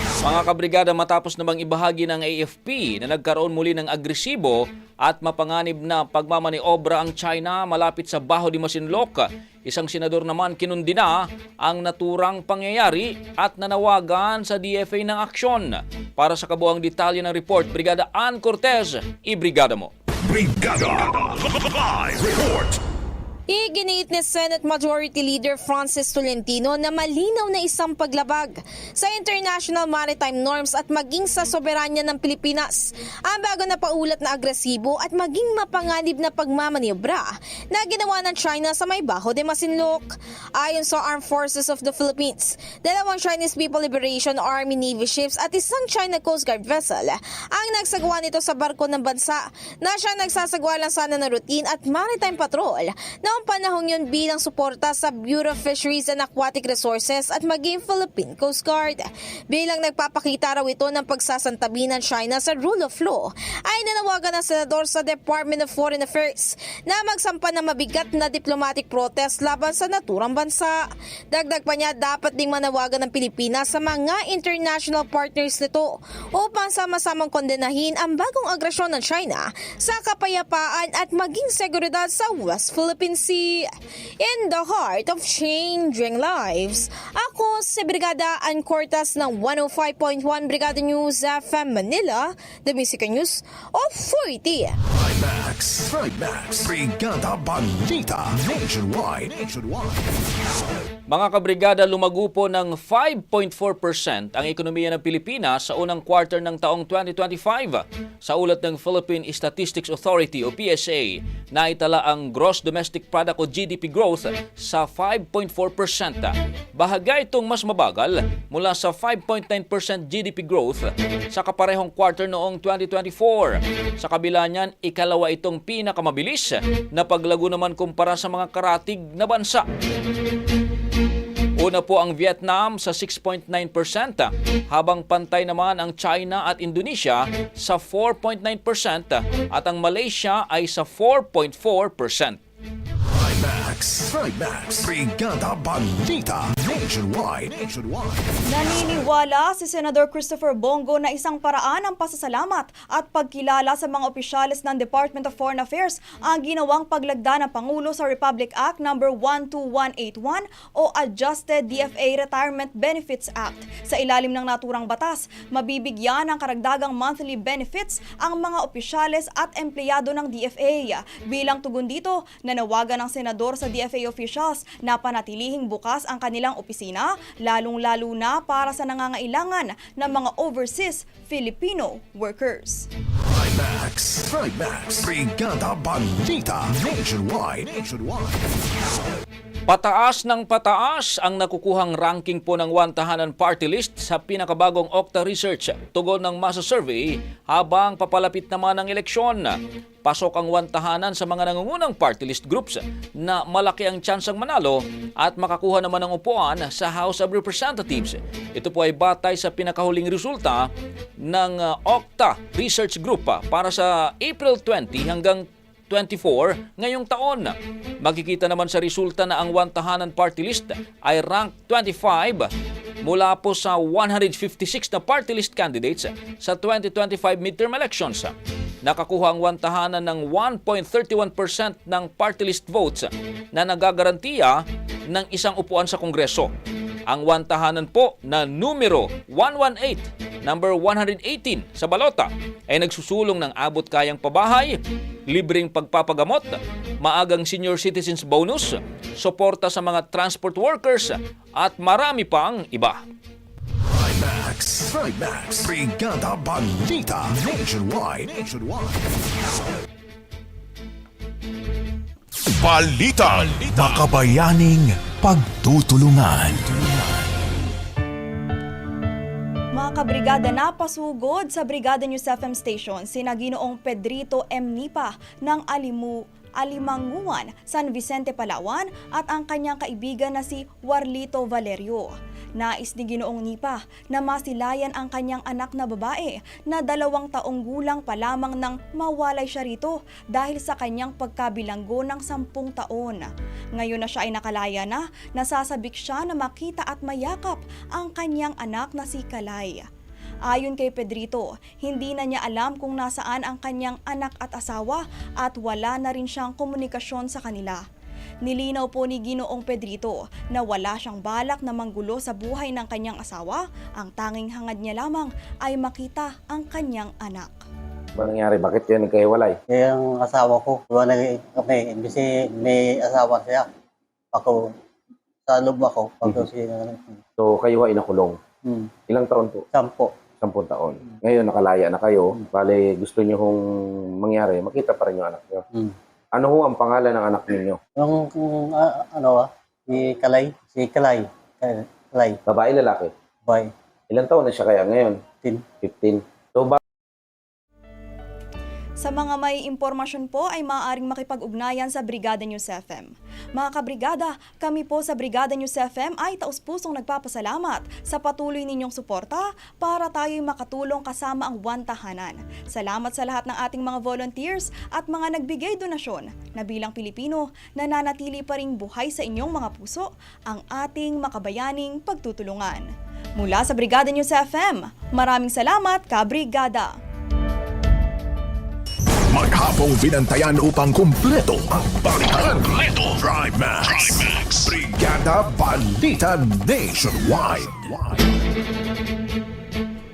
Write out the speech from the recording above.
Mga kabrigada matapos namang ibahagi ng AFP na nagkaroon muli ng agresibo at mapanganib na pagmamaniobra ang China malapit sa Baho de Masinloc. Isang senador naman kinundi na ang naturang pangyayari at nanawagan sa DFA ng aksyon. Para sa kabuang detalye ng report, Brigada Ann Cortez, i-brigada mo. Brigada. Live report. Iginiit ni Senate Majority Leader Francis Tolentino na malinaw na isang paglabag sa international maritime norms at maging sa soberanya ng Pilipinas ang bago na paulat na agresibo at maging mapanganib na pagmamaniobra na ginawa ng China sa may Baho de Masinloc. Ayon sa Armed Forces of the Philippines, dalawang Chinese People Liberation Army Navy ships at isang China Coast Guard vessel ang nagsagawa nito sa barko ng bansa na siya nagsasagawa lang sana ng routine at maritime patrol noong panahong yun bilang suporta sa Bureau of Fisheries and Aquatic Resources at maging Philippine Coast Guard. Bilang nagpapakita raw ito ng pagsasantabi ng China sa rule of law, ay nanawagan ng senador sa Department of Foreign Affairs na magsampa ng mabigat na diplomatic protest laban sa naturang bansa. Dagdag pa niya dapat ding manawagan ng Pilipinas sa mga international partners nito upang sama-samang kondenahin ang bagong agresyon ng China sa kapayapaan at maging seguridad sa West Philippine. In the heart of changing lives, ako si Brigada Ann Cortas ng 105.1 Brigada News FM Manila, the Music News Authority. Max, Max, Brigada Balita Nationwide. Nationwide. Mga kabrigada, lumago po ng 5.4% ang ekonomiya ng Pilipinas sa unang quarter ng taong 2025. Sa ulat ng Philippine Statistics Authority o PSA, naitala ang gross domestic product o GDP growth sa 5.4%. Bahaga itong mas mabagal mula sa 5.9% GDP growth sa kaparehong quarter noong 2024. Sa kabila niyan, ikalawa itong pinakamabilis na paglago naman kumpara sa mga karatig na bansa. Una po ang Vietnam sa 6.9% habang pantay naman ang China at Indonesia sa 4.9% at ang Malaysia ay sa 4.4%. Max, Max, Brigada Balita Nationwide. Nationwide. Naniniwala si Senador Christopher Bongo na isang paraan ng pasasalamat at pagkilala sa mga opisyalis ng Department of Foreign Affairs ang ginawang paglagda ng Pangulo sa Republic Act No. 12181 o Adjusted DFA Retirement Benefits Act. Sa ilalim ng naturang batas, mabibigyan ng karagdagang monthly benefits ang mga opisyalis at empleyado ng DFA. Bilang tugon dito, nanawagan ng senador sa DFA officials na panatilihing bukas ang kanilang opisina, lalong-lalo na para sa nangangailangan ng mga overseas Filipino workers. Max, Max, Brigada Balita Nationwide. Nationwide. Pataas ng pataas ang nakukuhang ranking po ng One Tahanan Party List sa pinakabagong Okta Research tugon ng Masa Survey habang papalapit naman ang eleksyon. Pasok ang One Tahanan sa mga nangungunang party list groups na malaki ang tsansang manalo at makakuha naman ng upuan sa House of Representatives. Ito po ay batay sa pinakahuling resulta ng uh, Okta Research Group uh, para sa April 20 hanggang 24 ngayong taon. Makikita naman sa resulta na ang One Tahanan Party List ay rank 25 mula po sa 156 na party list candidates sa 2025 midterm elections. Nakakuha ang One Tahanan ng 1.31% ng party list votes na nagagarantiya ng isang upuan sa Kongreso. Ang One Tahanan po na numero 118, number 118 sa balota ay nagsusulong ng abot kayang pabahay, libreng pagpapagamot, maagang senior citizens bonus, suporta sa mga transport workers at marami pang iba. Max, Max, Brigada Balita Nationwide. Nationwide. Balita. Makabayaning pagtutulungan. Mga kabrigada na pasugod sa Brigada News FM station si Ginoong Pedrito M. Nipa ng Alimu Alimanguan, San Vicente, Palawan at ang kanyang kaibigan na si Warlito Valerio. Nais ni Ginoong Nipa na masilayan ang kanyang anak na babae na dalawang taong gulang pa lamang nang mawalay siya rito dahil sa kanyang pagkabilanggo ng sampung taon. Ngayon na siya ay nakalaya na, nasasabik siya na makita at mayakap ang kanyang anak na si Kalay. Ayon kay Pedrito, hindi na niya alam kung nasaan ang kanyang anak at asawa at wala na rin siyang komunikasyon sa kanila. Nilinaw po ni Ginoong Pedrito na wala siyang balak na manggulo sa buhay ng kanyang asawa, ang tanging hangad niya lamang ay makita ang kanyang anak. Ano nangyari? Bakit kayo nagkahiwalay? Eh, ang asawa ko, wala kami, imbisi may asawa siya. Ako, sa loob ako, pag siya, So, kayo ay nakulong. hmm, Ilang taon po? sampo. Sampung taon. Ngayon, nakalaya na kayo. Bale, gusto nyo kung mangyari, makita pa rin yung anak nyo. Hmm. Ano ho ang pangalan ng anak ninyo? Yung, kung, ah, ano ah, si Kalay, si Kalay, Kalay, Babae, lalaki? bye. Ilang taon na siya kaya ngayon? 15. 15. Sa mga may impormasyon po ay maaaring makipag-ugnayan sa Brigada News FM. Mga kabrigada, kami po sa Brigada News FM ay taus-pusong nagpapasalamat sa patuloy ninyong suporta para tayo'y makatulong kasama ang One Tahanan. Salamat sa lahat ng ating mga volunteers at mga nagbigay donasyon na bilang Pilipino nananatili pa ring buhay sa inyong mga puso ang ating makabayaning pagtutulungan. Mula sa Brigada News FM, maraming salamat, kabrigada! Maghapong binantayan upang kumpleto ang balikan. Kumpleto. Drive Max. Brigada Balita Nationwide.